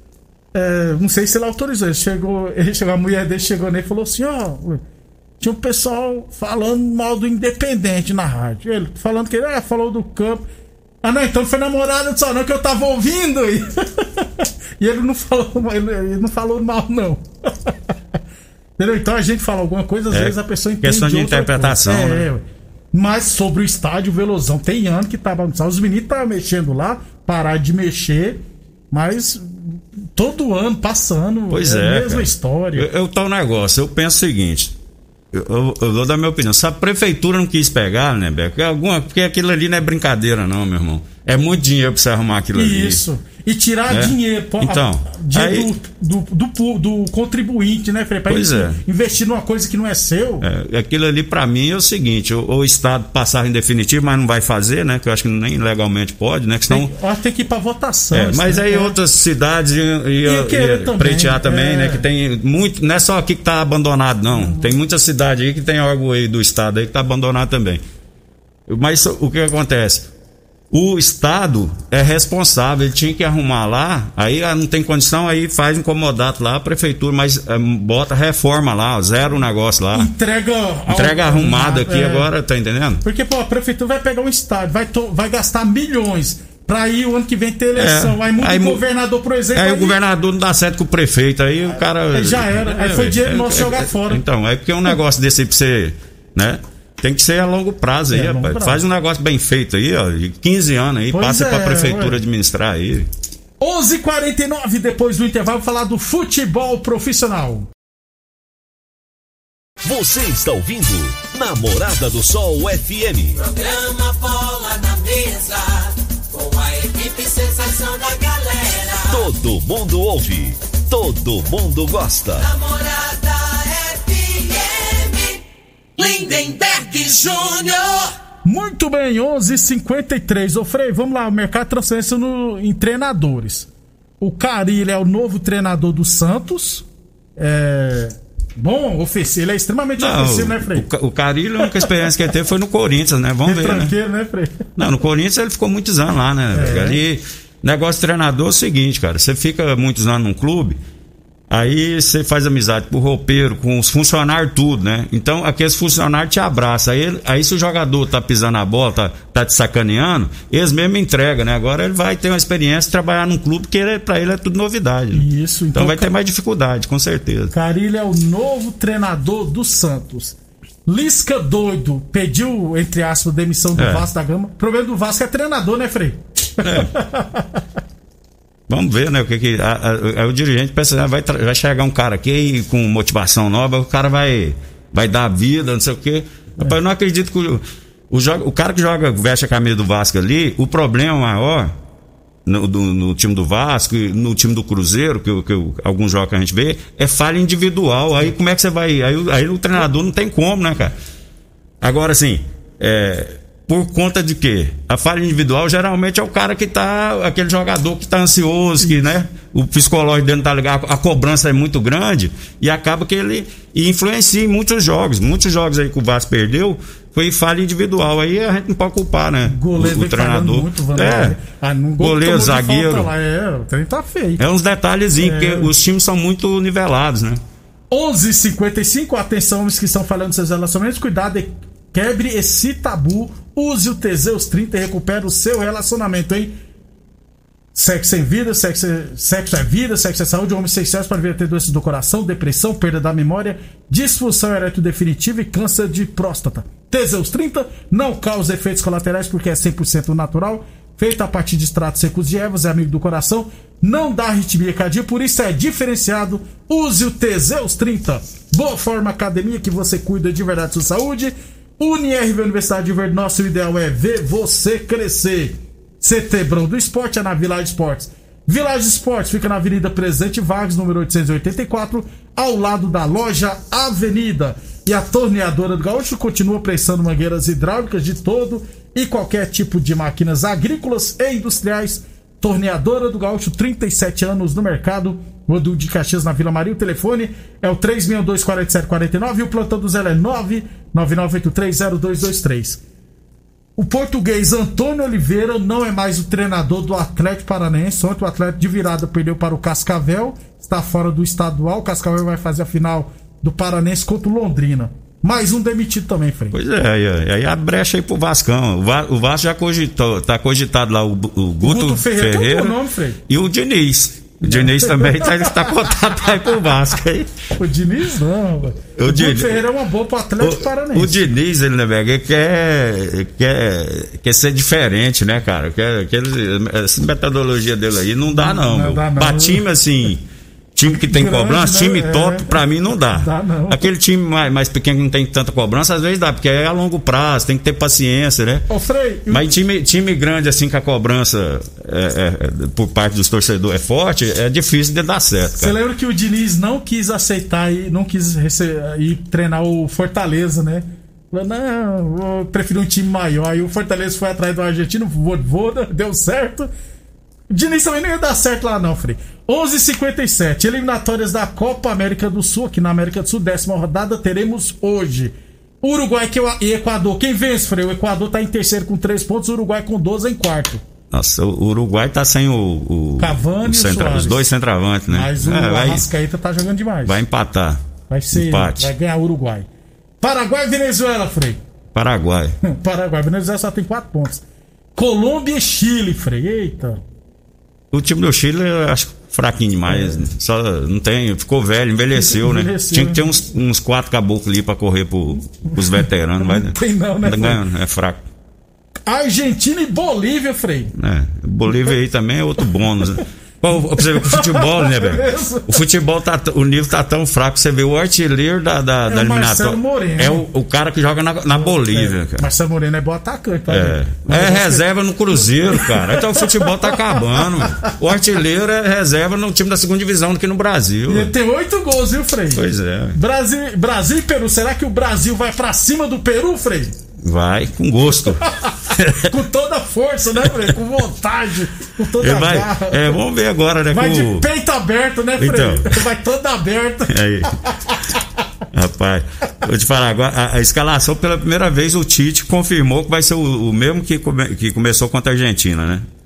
É, não sei se ele autorizou. Ele chegou, ele chegou, a mulher dele chegou nele e falou assim: ó. tinha um pessoal falando mal do Independente na rádio. Ele falando que ele ah, falou do campo. Ah, não, então foi namorada só não que eu tava ouvindo. E, e ele não falou mal, ele, ele não falou mal, não. Entendeu? Então a gente fala alguma coisa, às É, vezes a pessoa entende. questão de interpretação, né? É, ué. Mas sobre o estádio Velozão, tem ano que tava bagunçado. Os meninos estavam mexendo lá, parar de mexer, mas todo ano passando. Pois a é. mesma cara. história. Eu, eu tô um negócio, eu penso o seguinte: eu, eu, vou dar minha opinião. Se a prefeitura não quis pegar, né, Beco? Alguma, porque aquilo ali não é brincadeira, não, meu irmão. É muito dinheiro pra você arrumar aquilo ali. Isso. E tirar É. dinheiro, Então, dinheiro aí- do, do, do, do contribuinte, né, Frei? Pra Pois é. investir numa coisa que não é seu. É, aquilo ali pra mim é o seguinte: o, o Estado passar em definitivo, mas não vai fazer, né? Que eu acho que nem legalmente pode, né? Que senão. Tem, ó, tem que ir pra votação. É, mas né? aí É. outras cidades iam, iam- também, pretear também, é. né? Que tem muito. Não é só aqui que tá abandonado, não. Uhum. Tem muitas cidades aí que tem órgão aí do Estado aí que tá abandonado também. Mas o que acontece? O Estado é responsável, ele tinha que arrumar lá, aí ah, não tem condição, aí faz um comodato lá, a prefeitura, mas eh, bota reforma lá, zero o negócio lá. Entrega. ao- Entrega arrumado aqui é. agora, tá entendendo? Porque, pô, a prefeitura vai pegar um estádio, vai, to- vai gastar milhões pra ir o ano que vem ter eleição. É. Aí muda Aí o governador, por exemplo. Aí o aí- governador não dá certo com o prefeito, aí o cara. Aí já era, aí foi dinheiro nosso jogar fora. Então, é porque um negócio desse aí pra você, né? Tem que ser a longo prazo aí, É, a longo rapaz. prazo. Faz um negócio bem feito aí, ó. de 15 anos aí, Pois passa pra é, prefeitura ué. administrar aí. 11:49 depois do intervalo falar do futebol profissional. Você está ouvindo Namorada do Sol FM. Programa Bola na Mesa, com a equipe sensação da galera. Todo mundo ouve, todo mundo gosta. Namorada FM, Lindenberg Júnior. Muito bem, 11:53. Ô Frei, vamos lá, o mercado de transferência no, em treinadores. O Carilho é o novo treinador do Santos. É bom, ofensivo, ele é extremamente ofensivo, né, Frei? o, o Carilho, a única experiência que ele teve foi no Corinthians, né? Vamos ver, né? Tranqueiro, né, Frei? Não, no Corinthians ele ficou muitos anos lá, né? É. Ali, negócio de treinador é o seguinte, cara. Você fica muitos anos num clube, aí você faz amizade com o roupeiro, com os funcionários, tudo, né? Então, aqueles funcionários te abraçam. Aí, aí se o jogador tá pisando a bola, tá, tá te sacaneando, eles mesmo entregam, né? Agora ele vai ter uma experiência de trabalhar num clube que ele, pra ele é tudo novidade. né? Isso, Então, então, vai ter Ca- mais dificuldade, com certeza. Carilho é o novo treinador do Santos. Lisca doido pediu, entre aspas, demissão do É. Vasco da Gama. O problema do Vasco é treinador, né, Frei? Vamos ver, né? O que que. a- a- o dirigente pensa, ah, vai, vai chegar um cara aqui com motivação nova, o cara vai, vai dar vida, não sei o quê. Rapaz, eu não acredito que o, o, joga- o cara que joga, veste a camisa do Vasco ali, o problema maior no, do- no time do Vasco, no time do Cruzeiro, que, que alguns jogos que a gente vê, é falha individual. Aí como é que você vai. Aí, aí o treinador não tem como, né, cara? Agora, assim, é, por conta de quê? A falha individual geralmente é o cara que tá. aquele jogador que tá ansioso, que, né? O psicológico dele não tá ligado, a cobrança é muito grande e acaba que ele influencia em muitos jogos. Muitos jogos aí que o Vasco perdeu foi falha individual. Aí a gente não pode culpar, né? Goleiro o, o treinador. muito, é. Ah, Goleiro, falta zagueiro. Lá. É, o trem tá feio. É uns detalhezinhos, É. porque os times são muito nivelados, né? 11:55 atenção, homens que estão falando seus relacionamentos, cuidado, e quebre esse tabu, use o Teseus 30 e recupere o seu relacionamento, hein? Sexo em vida, sexo, sexo é vida, sexo é saúde, homem sem sexo pode vir a ter doenças do coração, depressão, perda da memória, disfunção erétil definitiva e câncer de próstata. Teseus 30 não causa efeitos colaterais porque é 100% natural, feito a partir de extratos secos de ervas, é amigo do coração, não dá arritmia cardíaca, por isso é diferenciado. Use o Teseus 30. Boa Forma Academia que você cuida de verdade da sua saúde. UniRV Universidade de Verde, nosso ideal é ver você crescer. Setebrão do Esporte é na Village Esportes. Village Esportes fica na Avenida Presidente Vargas, número 884, ao lado da loja Avenida. E a torneadora do Gaúcho continua prestando mangueiras hidráulicas de todo e qualquer tipo de máquinas agrícolas e industriais. Torneadora do Gaúcho, 37 anos no mercado. Rodul de Caxias na Vila Maria. O telefone é o 362-4749 e o plantão do Zé é 999830223. O português Antônio Oliveira não é mais o treinador do Atlético Paranaense. Ontem o Atlético de virada perdeu para o Cascavel, está fora do estadual. O Cascavel vai fazer a final do Paranense contra o Londrina. Mais um demitido também, Frei. Pois é, aí, aí a brecha aí pro Vascão. O, Va- o Vasco já cogitou, tá cogitado lá o, o Guto, Guto Ferreira, Ferreira, outro nome, Frei? e o Diniz. O Diniz também tá, tá cotado aí pro Vasco aí. O Diniz não, velho. O O, Diniz- Ferreira é uma boa pro Atlético O, Paranaense. o Diniz, ele, né, velho, quer, quer, quer ser diferente, né, cara? Quer, quer, essa metodologia dele aí não dá, não. Não meu. dá, não. Pra time, assim, time que tem Grande, cobrança, né? time É. top, pra mim não dá. Dá não. Aquele time mais, mais pequeno que não tem tanta cobrança, às vezes dá, porque é a longo prazo, tem que ter paciência, né? Ô, Frei, e Mas time, time grande, assim, que a cobrança é, é, é, por parte dos torcedores é forte, é difícil de dar certo, Você lembra que o Diniz não quis aceitar e não quis ir treinar o Fortaleza, né? Falou, não, eu prefiro um time maior. Aí o Fortaleza foi atrás do argentino, Voda, deu certo. Diniz também não ia dar certo lá, não, Frei. 11:57 eliminatórias da Copa América do Sul, aqui na América do Sul, décima rodada, teremos hoje. Uruguai é e Equador. Quem vence, Frei? O Equador tá em terceiro com 3 pontos, o Uruguai com 12 em quarto. Nossa, o Uruguai tá sem o. o Cavani o e o centra- os dois centravantes, né? Mas o É, Arrascaeta tá jogando demais. vai empatar. Vai ser. Empate. Vai ganhar o Uruguai. Paraguai e Venezuela, Frei. Paraguai. Paraguai. Venezuela só tem 4 pontos. Colômbia e Chile, Frei. Eita. O time do Chile eu acho fraquinho demais. né? Só não tem. Ficou velho, envelheceu, né? Envelheceu, Tinha que ter né? uns, uns quatro caboclos ali pra correr pro, pros veteranos. Não tem não, né, Não ganha, é fraco. Argentina e Bolívia, Frei. né? Bolívia aí também é outro bônus. Né? Você que o futebol, né, velho? Isso. O futebol tá, o nível tá tão fraco. Você vê o artilheiro da, da, da o eliminatória. É o, o cara que joga na, na Bolívia, cara. Marcelo Moreno é bom atacante, tá É. é reserva no Cruzeiro, cara. Então o futebol tá acabando. mano. O artilheiro é reserva no time da segunda divisão aqui no Brasil. E ele tem 8 gols, viu, Frei? Pois é. Brasil, Brasil e Peru. Será que o Brasil vai pra cima do Peru, Frei? Vai com gosto. Com toda a força, né, Frei? Com vontade, com toda a vai, garra. é, vamos ver agora, né? Vai com de peito aberto, né, Frei? Então. Vai todo aberto. Aí. Rapaz, vou te falar agora, a, a escalação pela primeira vez o Tite confirmou que vai ser o, o mesmo que, come- que começou contra a Argentina, né?